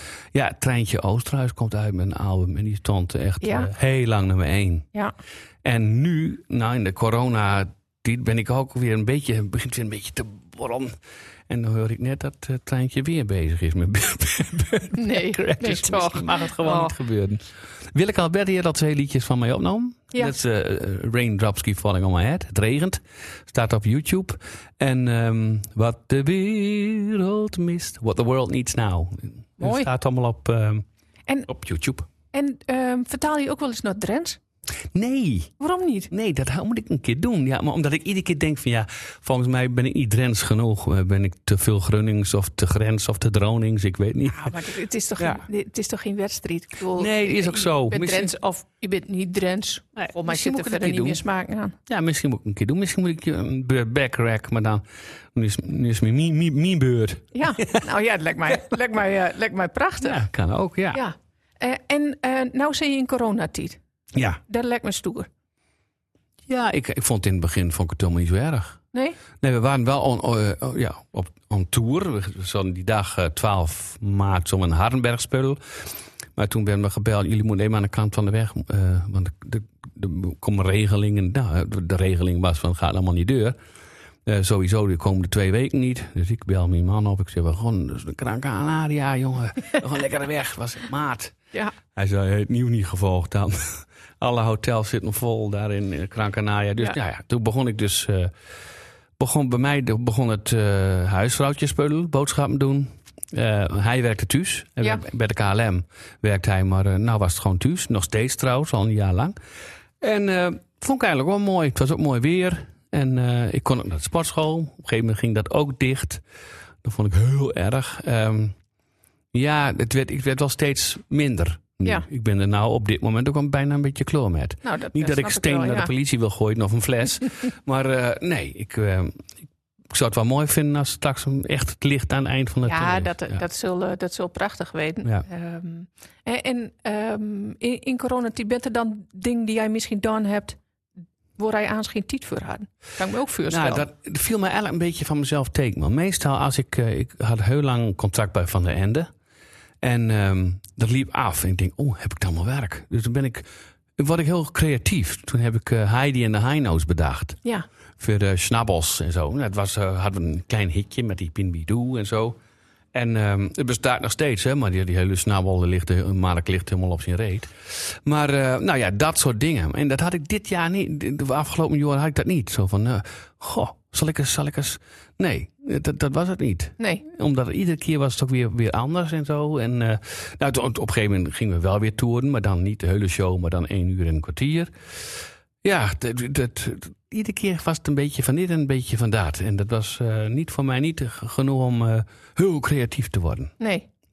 Ja, Treintje Oosterhuis komt uit met een album. En die stond echt Ja. eh, heel lang nummer één. Ja. En nu, nou in de corona, die ben ik ook weer een beetje, begint weer een beetje te waarom? En dan hoor ik net dat het treintje weer bezig is met Nee, nee dus toch. misschien mag het gewoon Oh. niet gebeuren. Willeke Albert hier dat twee liedjes van mij opnam. Ja. Dat is eh, Raindrops Keep Falling On My Head. Het regent. Staat op YouTube. En ehm What the World Missed. What the World Needs Now. Dat Mooi. staat allemaal op, ehm, En- op YouTube. En ehm, vertaal je ook wel eens naar Drents? Nee, Waarom niet? nee, dat moet ik een keer doen. Ja, maar omdat ik iedere keer denk van ja, volgens mij ben ik niet Drents genoeg. Eh, Ben ik te veel Grunnings of te Grens of te Dronings, ik weet niet. Ja, maar het- het is toch, Ja. geen, het is toch geen wedstrijd? Ik bedoel, Nee, is ook zo. Je bent Misschien- Drents of je bent niet Drents. Volgens mij misschien zit moet ik er het verder een niet keer meer doen. smaak aan. Ja, misschien moet ik een keer doen. Misschien moet ik eh, een beurt backrack, maar dan nu is, nu is mijn mie- mie- mie beurt. Ja, nou ja, het lijkt mij, lijkt mij, eh, lijkt mij prachtig. Ja, kan ook, ja. Ja. Eh, en eh nou zijn je in coronatijd. Ja, Dat lijkt me stoer. ja ik, ik vond het in het begin vond ik het helemaal niet zo erg. Nee? Nee, we waren wel on, eh, oh, ja, op on tour. We zouden die dag eh, 12 maart zo'n Hardenberg spullen. Maar toen werden we gebeld, jullie moeten even aan de kant van de weg. eh, want er- er er komen regelingen. Nou, de- de regeling was van, gaat allemaal niet deur. Eh, sowieso de komende twee weken niet. Dus ik bel mijn man op. Ik zeg, we gaan dus de kranke Alaria, jongen. We gaan lekker weg. Was het maart. Ja. Hij zei, het nieuw niet gevolgd dan. Alle hotels zitten vol daar in eh, Gran Canaria. Dus Ja. ja. Nou ja, toen begon ik dus... eh, begon bij mij de- begon het eh huisvrouwtje spullen, boodschappen doen. Eh, hij werkte thuis. En Ja. Bij de KLM werkte hij, maar eh, nou was het gewoon thuis. Nog steeds trouwens, al een jaar lang. En eh, vond ik eigenlijk wel mooi. Het was ook mooi weer. En eh, ik kon ook naar de sportschool. Op een gegeven moment ging dat ook dicht. Dat vond ik heel erg. Ehm, ja, het werd, het werd wel steeds minder. nu. Ja. Ik ben er nou op dit moment ook al bijna een beetje kloor met. Nou, dat, Niet dat snap ik steen wel, naar ja. de politie wil gooien of een fles. maar eh, nee, ik, eh, ik zou het wel mooi vinden als straks een- echt het licht aan het eind van de Ja, tunnel is. dat, Dat, zul, eh, dat zul prachtig weten. Ja. Ehm, en en ehm, in, in coronatijd bent er dan ding die jij misschien dan hebt... waar hij aans geen tijd voor had. Kan ik me ook voorstellen. Nou, dat viel mij eigenlijk een beetje van mezelf tegen. Maar meestal als ik... eh, ik had heel lang contract bij Van der Ende. En ehm, dat liep af. En ik denk, oh, heb ik dan wel werk? Dus toen ben ik... Word ik heel creatief. Toen heb ik eh, Heidi en de Heino's bedacht. Ja, Voor de schnabbels en zo. Nou, het was, eh, hadden we een klein hitje met die Pinbidoo en zo. En ehm, het bestaat nog steeds, hè, maar die, die hele snabbel die ligt, eh, Mark ligt helemaal op zijn reet. Maar eh, nou ja, dat soort dingen. En dat had ik dit jaar niet. De- De afgelopen jaar had ik dat niet. Zo van, eh, goh, zal ik eens, zal ik eens. Nee, eh, dat, dat was het niet nee. omdat het iedere keer was het ook weer, weer anders en zo. En eh, nou, toen- op een gegeven moment gingen we wel weer toeren, maar dan niet de hele show, maar dan één uur en een kwartier. Ja, dat, dat- dat- iedere keer was het een beetje van dit en een beetje van dat. En dat was eh, niet voor mij niet g- genoeg om eh, heel creatief te worden. nee.